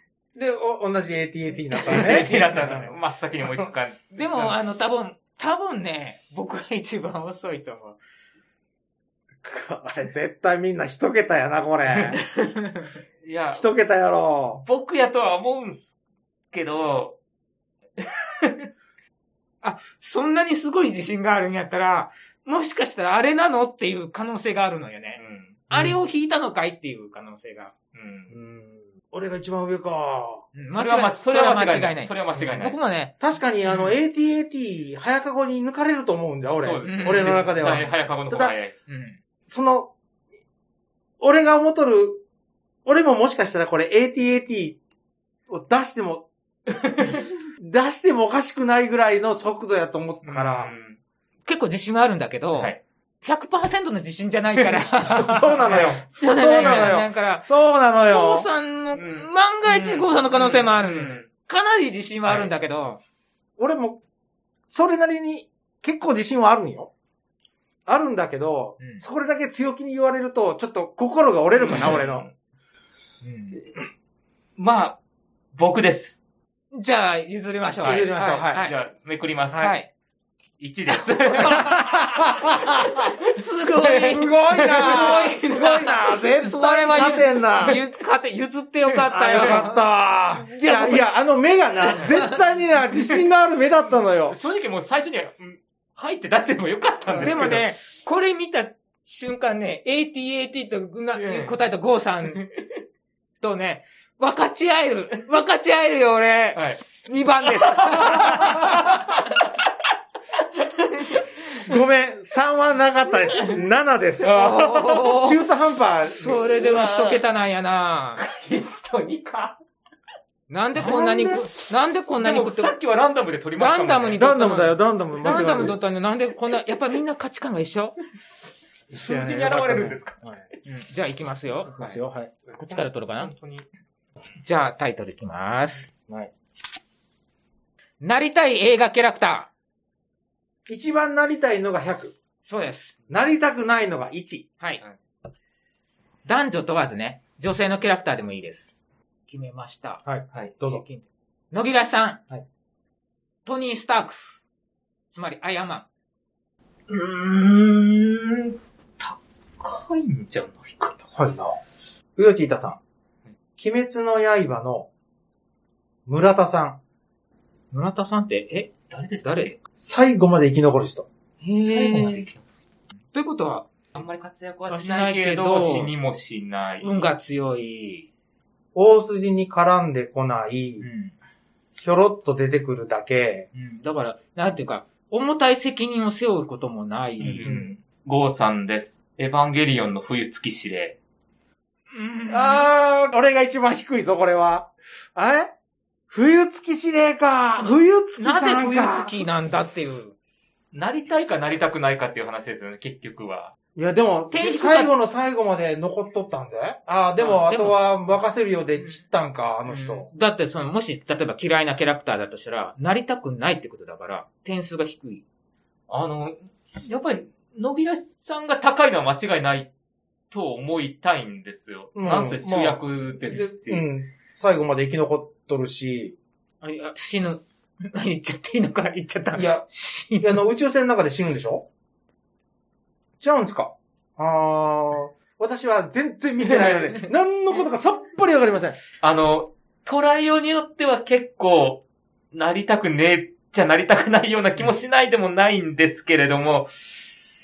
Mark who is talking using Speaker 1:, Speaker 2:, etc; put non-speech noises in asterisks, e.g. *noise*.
Speaker 1: で、お、同じ ATAT なったの
Speaker 2: え *laughs*
Speaker 1: ね。
Speaker 2: ティラさんの真っ先に思いつかん。
Speaker 3: でも、あの、多分、多分ね、僕が一番遅いと思う。 *laughs*
Speaker 1: あれ、絶対みんな一桁やな、これ。
Speaker 2: いや、
Speaker 1: 一桁やろ。
Speaker 2: 僕やとは思うんすけど、
Speaker 3: そんなにすごい自信があるんやったら、もしかしたらあれなのっていう可能性があるのよね。あれを引いたのかいっていう可能性が。
Speaker 2: うん。うん。
Speaker 1: 俺が一番上か。
Speaker 3: うん
Speaker 2: そ
Speaker 3: 間
Speaker 2: れは
Speaker 3: 違いな
Speaker 2: ま
Speaker 3: い。それは間違いない
Speaker 2: そ。れは間違いない。
Speaker 3: 僕もね、
Speaker 1: 確かに、あの、
Speaker 3: うん
Speaker 1: ATAT、早かごに抜かれると思うんだ、俺。
Speaker 2: そうです
Speaker 1: 俺の中では
Speaker 2: 絶対早川の方が早いです。
Speaker 3: うん。
Speaker 1: その、俺が思っとる、俺ももしかしたらこれ ATAT を出しても、出してもおかしくないぐらいの速度やと思ってたから。
Speaker 3: 結構自信はあるんだけど、
Speaker 2: はい
Speaker 3: 100%の自信じゃない *laughs* から。
Speaker 1: そうなのよ。
Speaker 3: そうなのよ。
Speaker 1: そうなのよ
Speaker 3: だから、
Speaker 1: そうなの
Speaker 3: ゴー
Speaker 1: よ。
Speaker 3: さんの、
Speaker 2: うん
Speaker 3: 万が一ゴーさんの可能性もある、
Speaker 2: うん
Speaker 3: かなり自信はあるんだけど、
Speaker 1: 俺も、それなりに結構自信はあるんよ。あるんだけど、
Speaker 3: うん
Speaker 1: それだけ強気に言われると、ちょっと心が折れるかな、
Speaker 3: *laughs*
Speaker 1: 俺の。。
Speaker 2: まあ、僕です。
Speaker 3: じゃあ、譲りましょう。
Speaker 1: 譲りましょうはい
Speaker 3: は
Speaker 2: じ
Speaker 3: い。
Speaker 2: ゃあ、めくります。。
Speaker 3: はいい。
Speaker 2: 1です。
Speaker 3: すごい。
Speaker 1: すごいな
Speaker 3: すごいな
Speaker 1: すごいな絶対勝てんな
Speaker 3: ゆ勝て、譲ってよかっ
Speaker 1: あ
Speaker 3: た
Speaker 1: よ
Speaker 3: よ。
Speaker 1: かった。
Speaker 3: じゃあ
Speaker 1: いやいや、あの目がな、絶対にな、自信のある目だったのよ。
Speaker 2: 正直もう最初には、うん入って出せてもよかったんです
Speaker 3: で
Speaker 2: けど。
Speaker 3: もね、これ見た瞬間ね、ATAT とな
Speaker 2: うん
Speaker 3: 答えたゴーさんとね、分かち合える。分かち合えるよ、俺。
Speaker 2: はい。
Speaker 3: 2番です。
Speaker 1: ごめん、3はなかったです。7です。中
Speaker 3: おー
Speaker 1: 途半
Speaker 3: *laughs*
Speaker 1: 端。
Speaker 3: それでは一桁なんやな
Speaker 2: 人にか。
Speaker 3: なんでこんなにく
Speaker 1: なんで、
Speaker 3: なんでこんなに
Speaker 2: で
Speaker 3: く
Speaker 2: も
Speaker 3: って
Speaker 2: さ、っきはランダムで取りましたもんね。
Speaker 3: ランダムに
Speaker 1: ランダムだよ、ランダム。
Speaker 3: ランダムだったのになんでこんな、やっぱりみんな価値観が一緒
Speaker 2: 数字に現れるんですか
Speaker 1: はい。
Speaker 3: うんじゃあ行きますよ。
Speaker 1: そうですよ、はい。
Speaker 3: こっちから取るかな
Speaker 2: 本当に。
Speaker 3: じゃあタイトルいきます。
Speaker 1: はい。
Speaker 3: なりたい映画キャラクター。
Speaker 1: 一番なりたいのが100。
Speaker 3: そうです。
Speaker 1: なりたくないのが1。
Speaker 3: はい
Speaker 2: はい。
Speaker 3: 男女問わずね、女性のキャラクターでもいいです。決めました。
Speaker 2: はい。
Speaker 1: どうぞ。
Speaker 3: 野木らさん。
Speaker 1: はい
Speaker 3: トニー・スターク。つまり、アイアンマン。
Speaker 2: うーん、高いんじゃないかな。
Speaker 1: はいな。うよちいたさん。鬼滅の刃の村田さん。
Speaker 3: 村田さんって、
Speaker 2: 誰です
Speaker 3: 誰
Speaker 1: 最後まで生き残る人。
Speaker 3: え
Speaker 2: 最後ま
Speaker 3: へ
Speaker 2: で
Speaker 3: え。
Speaker 2: 生き残る
Speaker 3: ということは、
Speaker 2: あんまり活躍はしない
Speaker 3: は
Speaker 2: けど、
Speaker 3: しないけ
Speaker 2: 死
Speaker 3: ど
Speaker 2: にもしない。
Speaker 3: 運が強い。
Speaker 1: 大筋に絡んでこない、
Speaker 3: うん。
Speaker 1: ひょろっと出てくるだけ。
Speaker 3: うん。だから、なんていうか、重たい責任を背負うこともない。
Speaker 2: うん。ゴーさんです。エヴァンゲリオンの冬月司令。
Speaker 3: うん
Speaker 1: あー、俺が一番低いぞ、これは。あれ冬月司令か。冬月さ
Speaker 3: なん
Speaker 1: か。
Speaker 3: で冬月なんだっていう。
Speaker 2: なりたいかなりたくないかっていう話ですよね、結局は。
Speaker 1: いや、でも、
Speaker 3: 天気か
Speaker 1: 最後の最後まで残っとったんで。あー、でも、
Speaker 3: あ
Speaker 1: あ
Speaker 3: でも
Speaker 1: とは任せるようで散ったんか、あの人。
Speaker 3: うんだって、その、もし、例えば嫌いなキャラクターだとしたら、なりたくないってことだから、点数が低い。
Speaker 2: あの、やっぱり、野びらさんが高いのは間違いないと思いたいんですよ。
Speaker 1: うん
Speaker 2: なんせ主役ですし。
Speaker 1: うん。最後まで生き残っとるし、
Speaker 3: あいや死ぬ。 *laughs* 言っちゃっていいのか言っちゃった。
Speaker 1: いや、
Speaker 3: 死
Speaker 1: いやあ
Speaker 3: ぬ。
Speaker 1: の宇宙船の中で死ぬんでしょ違うんですかあー、私は全然見てないので、何のことかさっぱりわかりません。
Speaker 2: あの、トライオによっては結構、なりたくねえじゃなりたくないような気もしないでもないんですけれども、